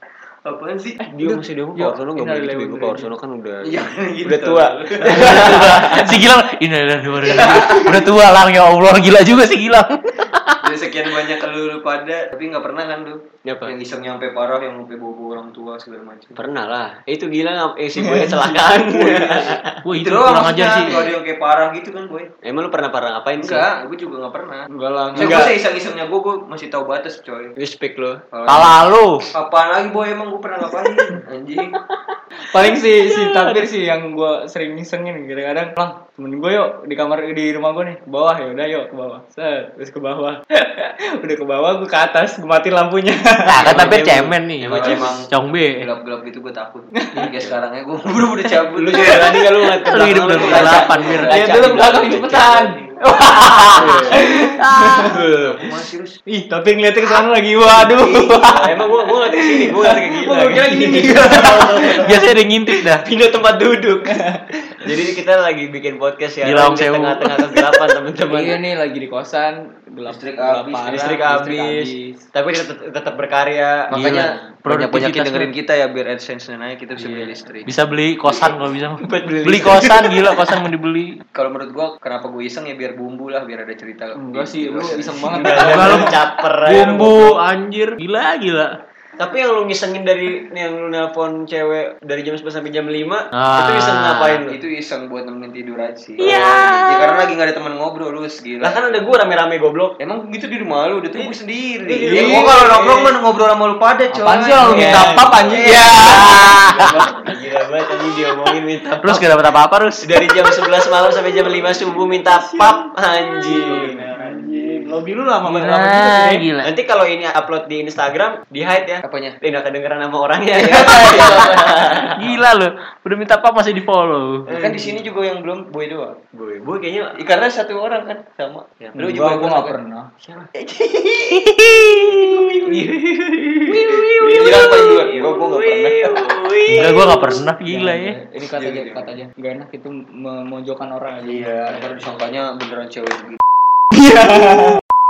Apaan sih? Dia masih dia Pak Warsono nggak boleh gitu bego Pak Warsono kan udah. Jangan gitu. Udah tua. si Gilang ini udah udah tua lang ya Allah gila juga si Gilang Dari sekian banyak lu, lu pada Tapi nggak pernah kan lu Iya, Pak. Yang iseng nyampe parah Yang sampai bobo orang tua segala macam Pernah lah. Itu gila ngap- eh si gue kecelakaan. Wah Oh, itu doang kurang ajar maksudnya, sih. nggak ada yang kayak parah gitu kan boy Emang lu pernah pernah ngapain sih? Enggak, gue juga nggak pernah Enggak lah. Saya gue iseng-isengnya gue, gue masih tahu batas coy Respect lo. Pala lu. Kapan lagi boy emang gue pernah ngapain anjing? paling si si tapir sih yang gue sering isengin kadang-kadang lang temen gue yuk di kamar di rumah gue nih ke bawah ya udah yuk ke bawah set terus ke bawah udah ke bawah gue ke atas gue matiin lampunya Nah, kan tapi Emang cemen nih. Emang cemen. Cong B. Gelap-gelap gitu gue takut. Jadi kayak sekarang ya gue udah udah cabut. Lu juga berani gak lu ngeliat ke Lu belakang hidup dari kaca? delapan, Mir. Kaca. ya dulu belakang cepetan Masih terus. ih tapi ngeliatnya ke sana lagi waduh Nah, Emang gua gua ngeliat ke sini, gua ngeliat ke gila. Gua kira gitu. gini nih. Biasanya ada yang ngintip dah. Pindah tempat duduk. Jadi kita lagi bikin podcast ya. Di Lawang di Sewu. tengah-tengah kegelapan teman-teman. iya nih lagi di kosan gelap Listrik gelap habis, parah, Listrik habis, tapi tetap, tetap berkarya. Iya, Makanya banyak banyakin Produktivitas dengerin kita ya biar adsense naik kita bisa beli listrik. Bisa beli kosan kalau bisa. Iya. Buat beli Beli kosan gila kosan mau dibeli. Kalau menurut gue kenapa gue iseng ya biar bumbu lah biar ada cerita. Iya. enggak sih lu iseng Gak banget ada Enggak, lu lu caper aja. Bumbu anjir. Gila gila. Tapi yang lu ngisengin dari yang lu nelpon cewek dari jam 11 sampai jam 5 itu Ah. iseng ngapain lu? Itu iseng buat nemenin tidur aja sih. Iya. Ya karena lagi gak ada teman ngobrol lu Lah segila. kan udah gua rame-rame goblok. Emang gitu di rumah lu udah tunggu sendiri. Iya. Ya gua kalau nongkrong mah ngobrol sama lu pada coy. apaan sih lu minta Iya. apa anjing Ya. Gila banget anjing diomongin minta Terus gak dapat apa-apa terus. dari jam 11 malam sampai jam 5 subuh minta pap anjing. anjing lobby lu lama banget lama juga Nah, sih, ya. Dek. gila. Nanti kalau ini upload di Instagram di hide ya. Apanya? Eh, nggak kedengeran nama orangnya Iya, ya. Gila lu. Udah minta apa masih di-follow. Kan di sini juga yang belum boy doang. Boy, boy kayaknya Ya, karena satu orang kan sama. Ya, Gua- Lu juga gua nggak nggak pernah Bilang paling duluan. Iya, Gua gua nggak pernah. Enggak gua gak pernah gila ya. Ini kata aja, kata aja. Gak enak itu memojokkan orang. Iya, ntar disangkanya beneran cewek gitu.